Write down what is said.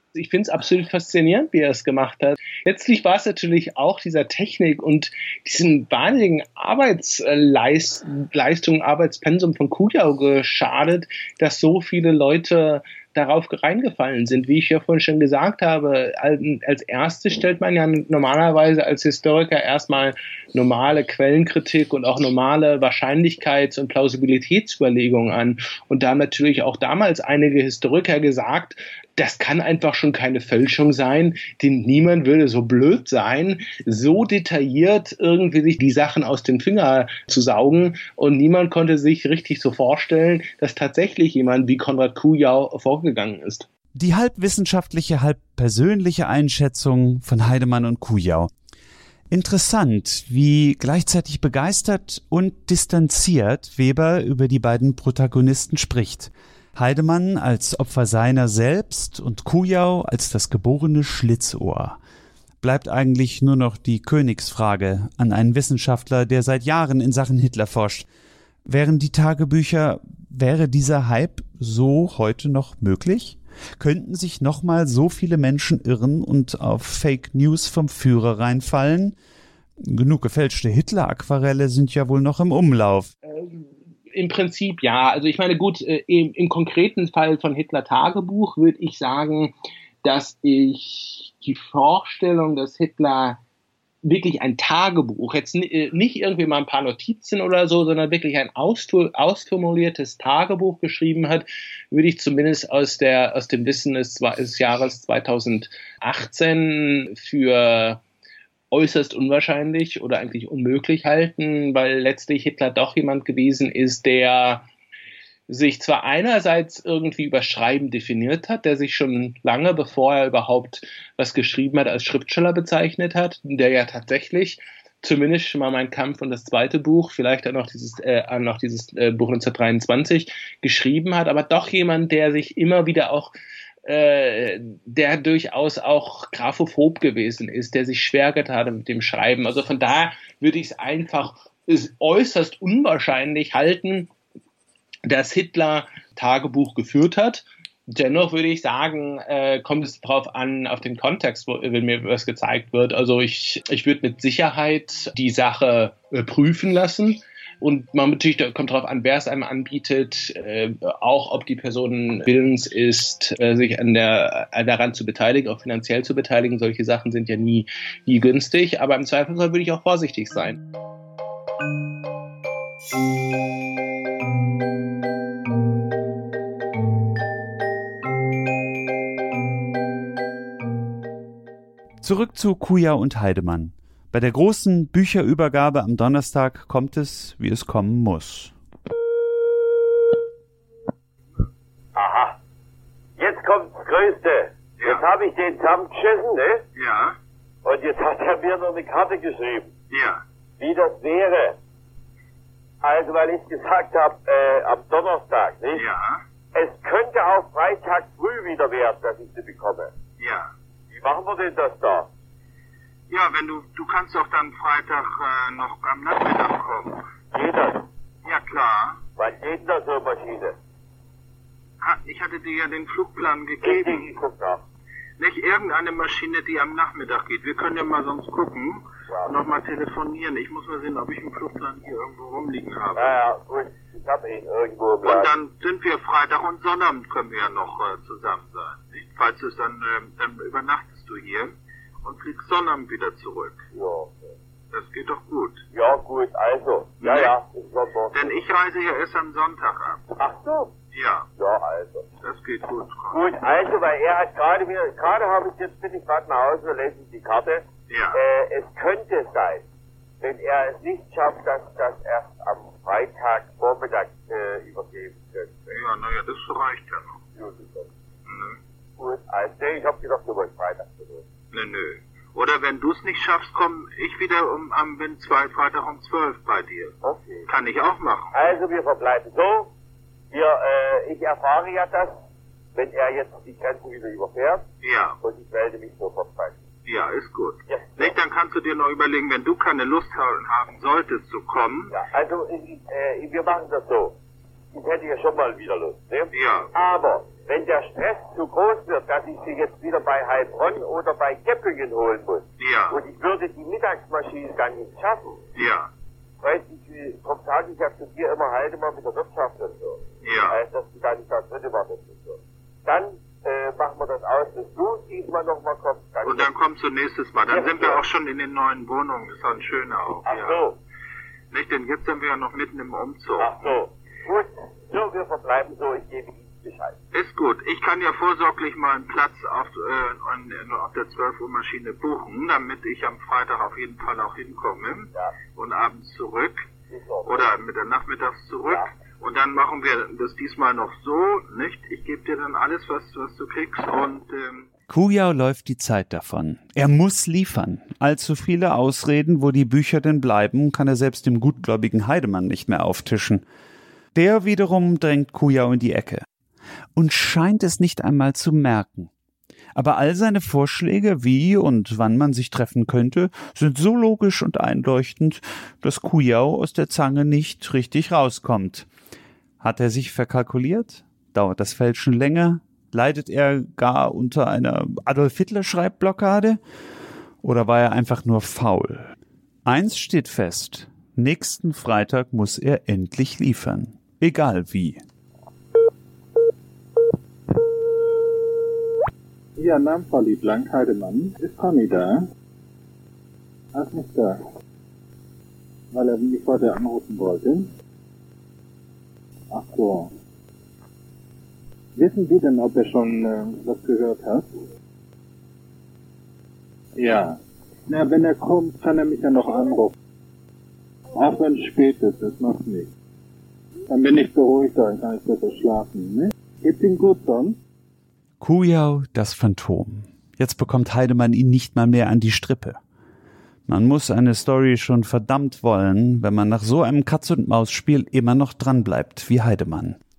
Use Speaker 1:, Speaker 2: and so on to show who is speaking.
Speaker 1: Ich finde es absolut faszinierend, wie er es gemacht hat. Letztlich war es natürlich auch dieser Technik und diesen wahnsinnigen Arbeitsleistung, Arbeitspensum von Kujau geschadet, dass so viele Leute darauf reingefallen sind. Wie ich ja vorhin schon gesagt habe, als erstes stellt man ja normalerweise als Historiker erstmal normale Quellenkritik und auch normale Wahrscheinlichkeits- und Plausibilitätsüberlegungen an. Und da haben natürlich auch damals einige Historiker gesagt, das kann einfach schon keine Fälschung sein, denn niemand würde so blöd sein, so detailliert irgendwie sich die Sachen aus den Finger zu saugen und niemand konnte sich richtig so vorstellen, dass tatsächlich jemand wie Konrad Kujau vorgegangen ist.
Speaker 2: Die halb wissenschaftliche, halb persönliche Einschätzung von Heidemann und Kujau. Interessant, wie gleichzeitig begeistert und distanziert Weber über die beiden Protagonisten spricht. Heidemann als Opfer seiner selbst und Kujau als das geborene Schlitzohr. Bleibt eigentlich nur noch die Königsfrage an einen Wissenschaftler, der seit Jahren in Sachen Hitler forscht. Wären die Tagebücher, wäre dieser Hype so heute noch möglich? Könnten sich nochmal so viele Menschen irren und auf Fake News vom Führer reinfallen? Genug gefälschte Hitler-Aquarelle sind ja wohl noch im Umlauf.
Speaker 1: Ähm im Prinzip ja. Also ich meine, gut, äh, im, im konkreten Fall von Hitler Tagebuch würde ich sagen, dass ich die Vorstellung, dass Hitler wirklich ein Tagebuch, jetzt äh, nicht irgendwie mal ein paar Notizen oder so, sondern wirklich ein ausformuliertes Tagebuch geschrieben hat, würde ich zumindest aus der, aus dem Wissen des, des Jahres 2018 für äußerst unwahrscheinlich oder eigentlich unmöglich halten, weil letztlich Hitler doch jemand gewesen ist, der sich zwar einerseits irgendwie über Schreiben definiert hat, der sich schon lange, bevor er überhaupt was geschrieben hat, als Schriftsteller bezeichnet hat, der ja tatsächlich zumindest schon mal mein Kampf und das zweite Buch, vielleicht auch noch dieses, äh, noch dieses äh, Buch 1923 geschrieben hat, aber doch jemand, der sich immer wieder auch äh, der durchaus auch graphophob gewesen ist, der sich schwer getan hat mit dem Schreiben. Also von daher würde ich es einfach äußerst unwahrscheinlich halten, dass Hitler Tagebuch geführt hat. Dennoch würde ich sagen, äh, kommt es darauf an, auf den Kontext, wo, wenn mir was gezeigt wird. Also ich, ich würde mit Sicherheit die Sache äh, prüfen lassen und man natürlich kommt darauf an, wer es einem anbietet, äh, auch ob die Person willens ist, äh, sich an der, äh, daran zu beteiligen, auch finanziell zu beteiligen. Solche Sachen sind ja nie, nie günstig, aber im Zweifelsfall würde ich auch vorsichtig sein.
Speaker 2: Zurück zu Kuja und Heidemann. Bei der großen Bücherübergabe am Donnerstag kommt es, wie es kommen muss.
Speaker 3: Aha. Jetzt kommt das Größte. Ja. Jetzt habe ich den zusammengeschissen, ne?
Speaker 4: Ja.
Speaker 3: Und jetzt hat er mir noch eine Karte geschrieben.
Speaker 4: Ja.
Speaker 3: Wie das wäre. Also, weil ich gesagt habe, äh, am Donnerstag, nicht?
Speaker 4: Ja.
Speaker 3: Es könnte auch Freitag früh wieder werden, dass ich sie bekomme.
Speaker 4: Ja.
Speaker 3: machen wir denn das da?
Speaker 4: Ja, wenn du, du kannst doch dann Freitag äh, noch am Nachmittag kommen.
Speaker 3: Geht das?
Speaker 4: Ja, klar.
Speaker 3: Wann geht denn da so Maschine?
Speaker 4: Ha, ich hatte dir ja den Flugplan gegeben.
Speaker 3: ich guck nach.
Speaker 4: Nicht irgendeine Maschine, die am Nachmittag geht. Wir können ja mal sonst gucken
Speaker 3: Ja.
Speaker 4: nochmal telefonieren. Ich muss mal sehen, ob ich einen Flugplan hier irgendwo rumliegen habe.
Speaker 3: Naja, gut, ich hab ihn irgendwo im
Speaker 4: Und dann sind wir Freitag und Sonnabend können wir ja noch äh, zusammen sein. Nicht? Falls es dann, ähm, dann übernachtest du hier und fliegst Sonnabend wieder zurück.
Speaker 3: Ja.
Speaker 4: Das geht doch gut.
Speaker 3: ja, gut, also. Ja,
Speaker 4: Nee.
Speaker 3: ja, dort.
Speaker 4: Denn ich reise ja erst am Sonntag ab.
Speaker 3: Ach so.
Speaker 4: Ja,
Speaker 3: Ja, also.
Speaker 4: das geht gut.
Speaker 3: Gut, also, weil er hat gerade wieder, gerade habe ich jetzt, bin ich gerade nach Hause, lese ich die Karte.
Speaker 4: Ja.
Speaker 3: Äh, es könnte sein, wenn er es nicht schafft, dass das erst am Freitag Vormittag äh, übergeben könnte.
Speaker 4: Ja, naja, das reicht ja noch.
Speaker 3: Gut,
Speaker 4: Nö,
Speaker 3: Gut, also, ich habe gedacht, du wolltest Freitag zu tun.
Speaker 4: Nö. nö. Oder wenn du es nicht schaffst, komme ich wieder um, am bin zwei Freitag um zwölf bei dir.
Speaker 3: Okay.
Speaker 4: Kann ich auch machen.
Speaker 3: Also, wir verbleiben so. Wir, äh, ich erfahre ja das, wenn er jetzt die Grenze wieder überfährt
Speaker 4: Ja,
Speaker 3: und ich melde mich sofort bei
Speaker 4: ja, ist gut.
Speaker 3: Ja.
Speaker 4: Nicht, dann kannst du dir noch überlegen, wenn du keine Lust haben haben solltest zu kommen.
Speaker 3: Ja, also ich, äh, wir machen das so. Ich hätte ja schon mal wieder Lust, ne?
Speaker 4: Ja.
Speaker 3: Aber wenn der Stress zu groß wird, dass ich sie jetzt wieder bei Heilbronn oder bei Geppingen holen muss
Speaker 4: Ja,
Speaker 3: und ich würde die Mittagsmaschine dann nicht schaffen,
Speaker 4: ja,
Speaker 3: weißt du, darum sage ich ja zu dir immer, halte mal mit der Wirtschaft und so.
Speaker 4: ja.
Speaker 3: Heißt, dass du da nicht da drin wartest und so. Dann äh, machen wir das aus, dass du diesmal nochmal kommst. Dann
Speaker 4: Und dann kommst du nächstes Mal. Dann
Speaker 3: Ja,
Speaker 4: sind wir
Speaker 3: ja.
Speaker 4: auch schon in den neuen Wohnungen. Ist ein schöner auch.
Speaker 3: Ach
Speaker 4: ja.
Speaker 3: so,
Speaker 4: Nicht, denn jetzt sind wir ja noch mitten im Umzug.
Speaker 3: ach so. Gut, so, wir verbleiben so, ich gebe Bescheid.
Speaker 4: Ist gut. Ich kann ja vorsorglich mal einen Platz auf, äh, an, auf der 12 Uhr Maschine buchen, damit ich am Freitag auf jeden Fall auch hinkomme
Speaker 3: Ja,
Speaker 4: und abends zurück oder mit der Nachmittags zurück.
Speaker 3: Ja.
Speaker 4: Und dann machen wir das diesmal noch so, nicht? Ich gebe dir dann alles, was, was du kriegst und ähm,
Speaker 2: Kujau läuft die Zeit davon. Er muss liefern. Allzu viele Ausreden, wo die Bücher denn bleiben, kann er selbst dem gutgläubigen Heidemann nicht mehr auftischen. Der wiederum drängt Kujau in die Ecke und scheint es nicht einmal zu merken. Aber all seine Vorschläge, wie und wann man sich treffen könnte, sind so logisch und einleuchtend, dass Kujau aus der Zange nicht richtig rauskommt. Hat er sich verkalkuliert? Dauert das Fälschen länger? Leidet er gar unter einer Adolf Hitler Schreibblockade? Oder war er einfach nur faul? Eins steht fest. Nächsten Freitag muss er endlich liefern. Egal wie.
Speaker 5: Ja, Namfali Blank Heidemann. Ist Conny da? Er ist nicht da. Weil er mich heute anrufen wollte. Ach so. Wissen Sie denn, ob er schon äh, was gehört hat? Ja. Na, wenn er kommt, kann er mich ja noch anrufen. Auch wenn es spät ist, das macht nichts. Dann bin ich beruhigter, dann kann ich besser schlafen, ne? Geht's ihm gut sonst?
Speaker 2: Kujau, das Phantom. Jetzt bekommt Heidemann ihn nicht mal mehr an die Strippe. Man muss eine Story schon verdammt wollen, wenn man nach so einem Katz-und-Maus-Spiel immer noch dranbleibt, wie Heidemann.